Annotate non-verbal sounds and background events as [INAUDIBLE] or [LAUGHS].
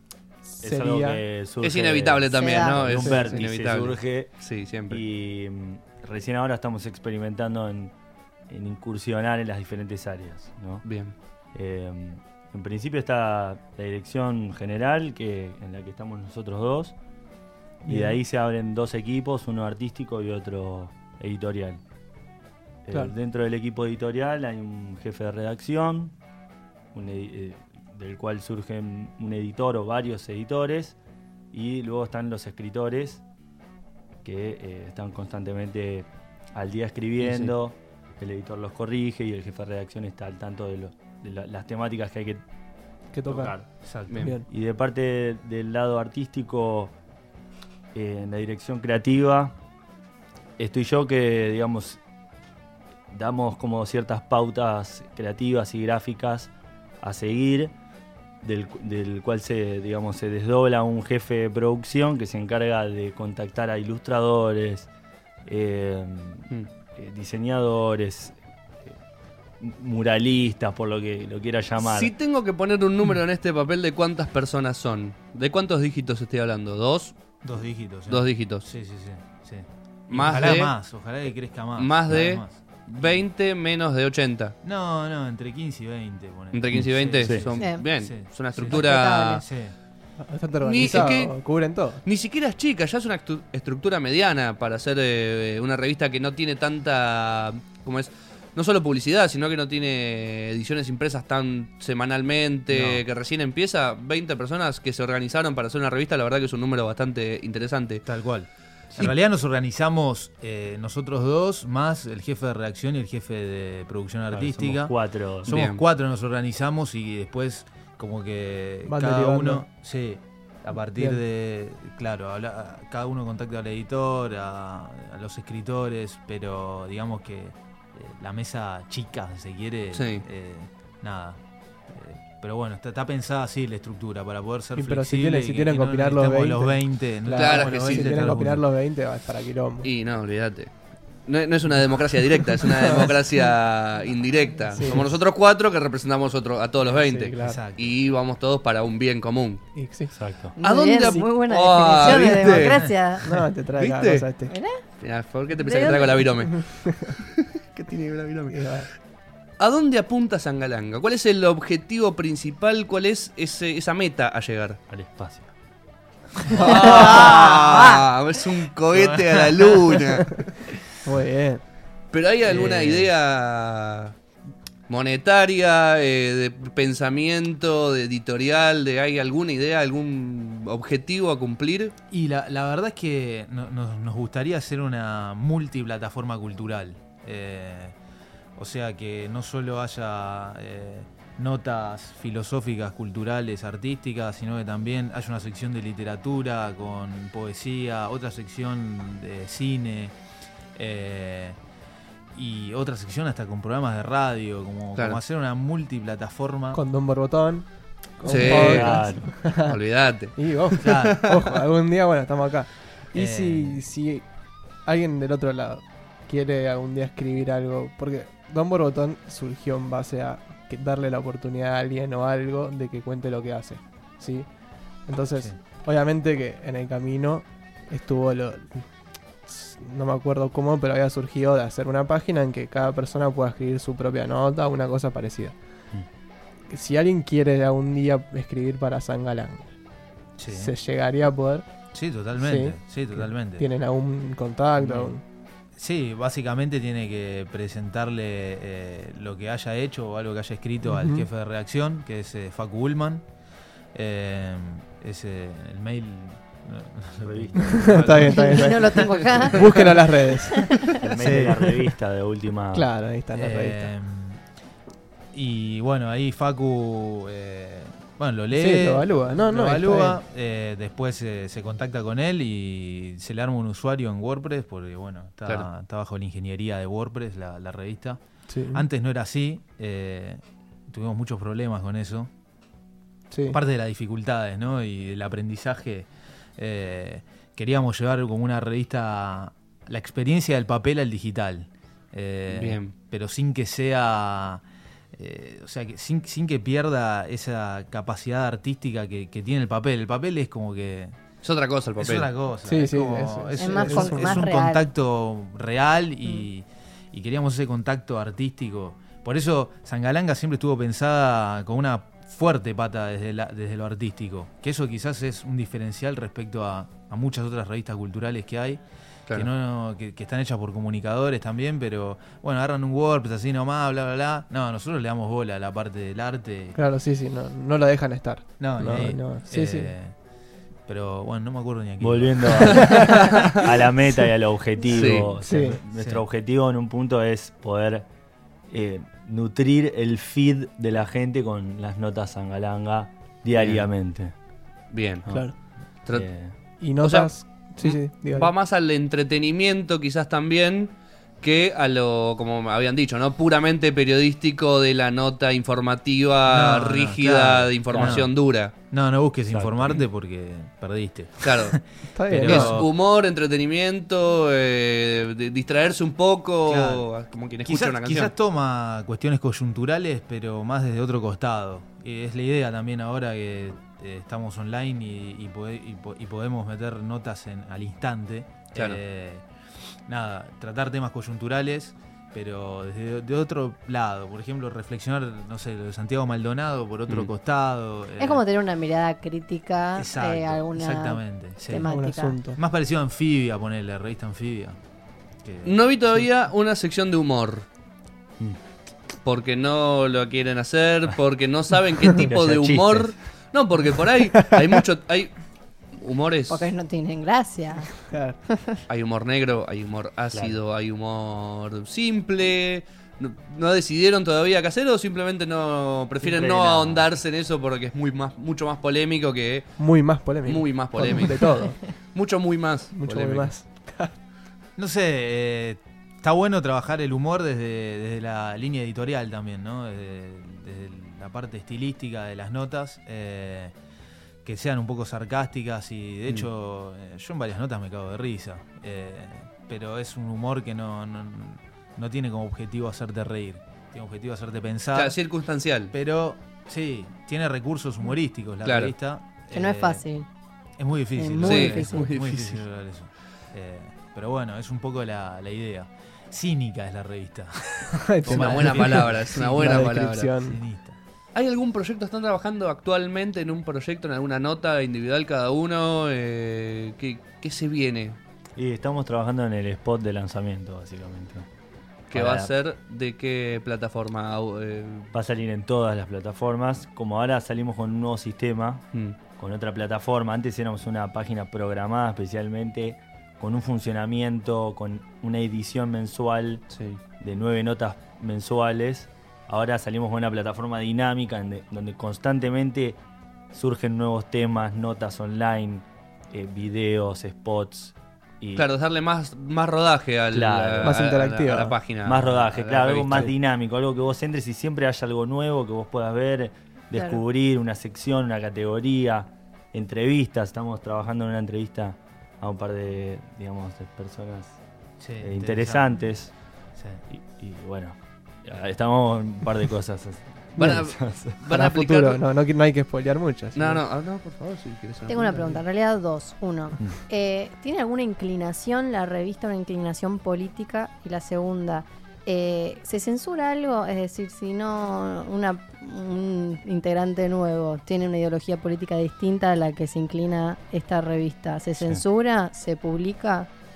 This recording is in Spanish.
es Sería- algo que surge es inevitable también, da. ¿no? de Es, un es vértice, inevitable. surge Sí, siempre. y mm, recién ahora estamos experimentando en, en incursionar en las diferentes áreas, ¿no? Bien. Eh, en principio está la dirección general, que, en la que estamos nosotros dos, y de Bien. ahí se abren dos equipos, uno artístico y otro editorial. Eh, Claro. dentro del equipo editorial hay un jefe de redacción, un edi- eh, del cual surgen un editor o varios editores, y luego están los escritores, que eh, están constantemente al día escribiendo, el editor los corrige y el jefe de redacción está al tanto de, lo- de la- las temáticas que hay que que toca. tocar. Exacto. Bien. Bien. Y de parte del lado artístico, eh, en la dirección creativa, estoy yo que, digamos, damos como ciertas pautas creativas y gráficas a seguir, del, cu- del cual se, digamos, se desdobla un jefe de producción que se encarga de contactar a ilustradores, eh, Mm. eh, diseñadores, eh, muralistas, por lo que lo quiera llamar. Si tengo que poner un número en este papel de cuántas personas son, ¿de cuántos dígitos estoy hablando? ¿Dos? Dos dígitos. ¿eh? Dos dígitos. Sí, sí, sí. sí. Más ojalá de- más, ojalá que crezca más. más ojalá de- 20 menos de 80. No, no, entre 15 y 20. ponele. Entre 15 y 20 Sí. son. Sí. Bien, Sí. es una Sí. estructura. Sí. Bastante Ni- es que- Ah, organizado, cubren todo. Ni siquiera es chica, ya es una actu- estructura mediana para hacer eh, una revista que no tiene tanta. como es? No solo publicidad, sino que no tiene ediciones impresas tan semanalmente, No. que recién empieza. 20 personas que se organizaron para hacer una revista, la verdad que es un número bastante interesante. Tal cual. En realidad nos organizamos eh, nosotros dos, más el jefe de redacción y el jefe de producción Claro, artística. somos cuatro. Somos Bien. cuatro, nos organizamos y después como que Van cada derivando. uno, sí, a partir Bien. de, claro, habla- cada uno contacta al editor, a, a los escritores, pero digamos que eh, la mesa chica, si se quiere, Sí. eh, nada. Eh, Pero bueno, está, está pensada así la estructura para poder ser Y pero si flexible tienen- si y tienen que que no opinar los necesitemos 20, no Claro, necesitemos que los sí, si 20 tienen que todo el opinar mundo. los 20, va, es para quilombo. Y no, olvídate. No, no es una democracia directa, [LAUGHS] es una democracia indirecta. Sí. Somos nosotros cuatro que representamos otro, a todos los 20. Sí, claro. Exacto. Y vamos todos para un bien común. Y sí. Exacto. Muy ¿A dónde bien, ap- Muy buena Ah, definición de ¿viste? democracia. No, te trae la ¿Viste? cosa este. Mirá, Mirá, ¿Por qué te pensás ¿De que traigo la dónde? virome? ¿Qué tiene la ¿A dónde apunta Sangalanga? ¿Cuál es el objetivo principal? ¿Cuál es ese- esa meta a llegar? Al espacio. ¡Ah! [LAUGHS] es un cohete a la luna. Muy bien. ¿Pero hay alguna Eh. idea monetaria, eh, de pensamiento, de editorial? De, ¿Hay alguna idea, algún objetivo a cumplir? Y la, la verdad es que no- nos, nos gustaría hacer una multiplataforma cultural. Eh, o sea, que no solo haya eh, notas filosóficas, culturales, artísticas, sino que también haya una sección de literatura con poesía, otra sección de cine. eh, y otra sección hasta con programas de radio, como, Claro. como hacer una multiplataforma. Con Don Borbotón. con Sí. podcast. Claro. Olvídate. Y ojo, Claro. ojo, algún día, bueno, estamos acá. Y Eh. si, si alguien del otro lado quiere algún día escribir algo, porque Don Borbotón surgió en base a que darle la oportunidad a alguien o algo de que cuente lo que hace. ¿Sí? Entonces, Sí. Obviamente que en el camino estuvo lo. No me acuerdo cómo, pero había surgido de hacer una página en que cada persona pueda escribir su propia nota o una cosa parecida. Mm. Si alguien quiere algún día escribir para Sangalán, Sí, se llegaría a poder. Sí, totalmente. Sí, totalmente. ¿Tienen algún contacto? Mm. algún- Sí, básicamente tiene que presentarle eh, lo que haya hecho o algo que haya escrito al Ujú. jefe de redacción, que es eh, Facu Ullman. Eh, es eh, el mail. no- [LAUGHS] no- Revista. Está bien, [LAUGHS] está bien, [LAUGHS] está no bien. lo tengo [LAUGHS] acá. Búsquenlo en las redes. El mail de la revista de última. [LAUGHS] Claro, ahí están las revistas. Eh, y bueno, ahí Facu. eh, bueno, lo lee. Sí, lo evalúa. No, no, lo está evalúa, bien. eh, después eh, se contacta con él y se le arma un usuario en WordPress, porque bueno, está, Claro. está bajo la ingeniería de WordPress, la, la revista. Sí. Antes no era así, eh, tuvimos muchos problemas con eso. Sí. Parte de las dificultades, ¿no? Y el aprendizaje. eh, queríamos llevar como una revista la experiencia del papel al digital. eh, Bien. Pero sin que sea. eh, o sea, que sin, sin que pierda esa capacidad artística que, que tiene el papel. El papel es como que. Es otra cosa el Es papel. otra cosa. Sí, es sí, como- es- es- Es más es con- un- más es un real. Mm. contacto real y, y queríamos ese contacto artístico. Por eso Sangalanga siempre estuvo pensada con una fuerte pata desde, la- desde lo artístico. Que eso quizás es un diferencial respecto a, a muchas otras revistas culturales que hay. Claro. Que, no, que, que están hechas por comunicadores también, pero bueno, agarran un WordPress así nomás, bla, bla, bla. No, nosotros le damos bola a la parte del arte. Claro, sí, sí, no, no la dejan estar. No, No, ni- eh, eh, no, sí, sí. Pero bueno, no me acuerdo ni aquí. [LAUGHS] Volviendo a, a la meta y al objetivo. Sí, O sea, sí, nuestro sí. objetivo en un punto es poder eh, nutrir el feed de la gente con las notas sangalanga diariamente. Bien. ¿no? Claro. Tra- Eh, Y O sea, mm, notas. sí, sí, dígale. Va más al entretenimiento quizás también que a lo, como habían dicho, ¿no? Puramente periodístico de la nota informativa No, no, rígida claro, de información dura. No, no busques Exacto. informarte porque perdiste. Claro. Está bien, [LAUGHS] pero- Es no. humor, entretenimiento, eh, de- distraerse un poco, ah, Claro. como quien escucha Quizás, una canción. quizás toma cuestiones coyunturales, pero más desde otro costado. Y es la idea también ahora que eh, estamos online y, y pode- y po- y podemos meter notas en- al instante. Claro. Eh, nada, tratar temas coyunturales, pero desde de otro lado. Por ejemplo, reflexionar, no sé, lo de Santiago Maldonado por otro Mm. costado. eh, Es como tener una mirada crítica exacto, eh, a alguna Exactamente. sí. temática. Un asunto. Más parecido a Anfibia, ponerle, revista Anfibia. que- Mm. No vi todavía una sección de humor. Mm. Porque no lo quieren [LAUGHS] hacer, porque no saben qué tipo haya de humor. chistes. No, porque por ahí hay mucho. Hay humores. Porque no tienen gracia. Claro. Hay humor negro, hay humor ácido, hay humor simple. No, no decidieron todavía qué hacer o simplemente no prefieren Siempre no no. ahondarse en eso porque es muy más, mucho más polémico que Muy más polémico. muy más Con- polémico. De [LAUGHS] todo. Mucho muy más. Mucho muy polémico. [LAUGHS] más. No sé, eh, está bueno trabajar el humor desde, desde la línea editorial también, ¿no? Desde, desde la parte estilística de las notas, eh, que sean un poco sarcásticas y de hecho eh, yo en varias notas me cago de risa, eh, pero es un humor que no, no, no tiene como objetivo hacerte reír, tiene objetivo hacerte O pensar, sea, circunstancial. pero sí, tiene recursos humorísticos la Claro. revista. Que no es eh, fácil. es muy difícil. Es muy sí, difícil. es muy Muy difícil difícil. lograr eso. Eh, pero bueno, es un poco la, la idea. Cínica es la revista. Es una buena palabra, es una buena La palabra. descripción. Cinista. ¿Hay algún proyecto? ¿Están trabajando actualmente en un proyecto, en alguna nota individual cada uno? Eh, ¿qué, qué se viene? y estamos trabajando en el spot de lanzamiento, básicamente. ¿Qué Para- va a ser? ¿De qué plataforma? Au- eh, Va a salir en todas las plataformas. Como ahora salimos con un nuevo sistema, mm, con otra plataforma. Antes éramos una página programada especialmente, con un funcionamiento, con una edición mensual sí. de nueve notas mensuales. Ahora salimos con una plataforma dinámica en de- donde constantemente surgen nuevos temas, notas online, eh, videos, spots. Y Claro, darle más, más rodaje al, Claro. a- Más a- a- interactiva. A, la página. Más a rodaje, la claro, algo revista. más dinámico, algo que vos entres y siempre haya algo nuevo que vos puedas ver, descubrir una sección, una categoría, entrevistas. Estamos trabajando en una entrevista a un par de, digamos, de personas Sí, eh, interesantes. interesante. Sí. [LAUGHS] Y, y bueno, estamos en un par de cosas. Van a, van [LAUGHS] a Para el aplicar. futuro, no, no, qui- no hay que spoilear mucho. así no, que- no, ah, no, por favor, si quieres. Tengo una pregunta, en realidad dos. Uno, eh, ¿tiene alguna inclinación la revista, una inclinación política? Y la segunda, eh, ¿se censura algo? Es decir, si no una, un integrante nuevo tiene una ideología política distinta a la que se inclina esta revista, ¿se Sí. censura? ¿Se publica?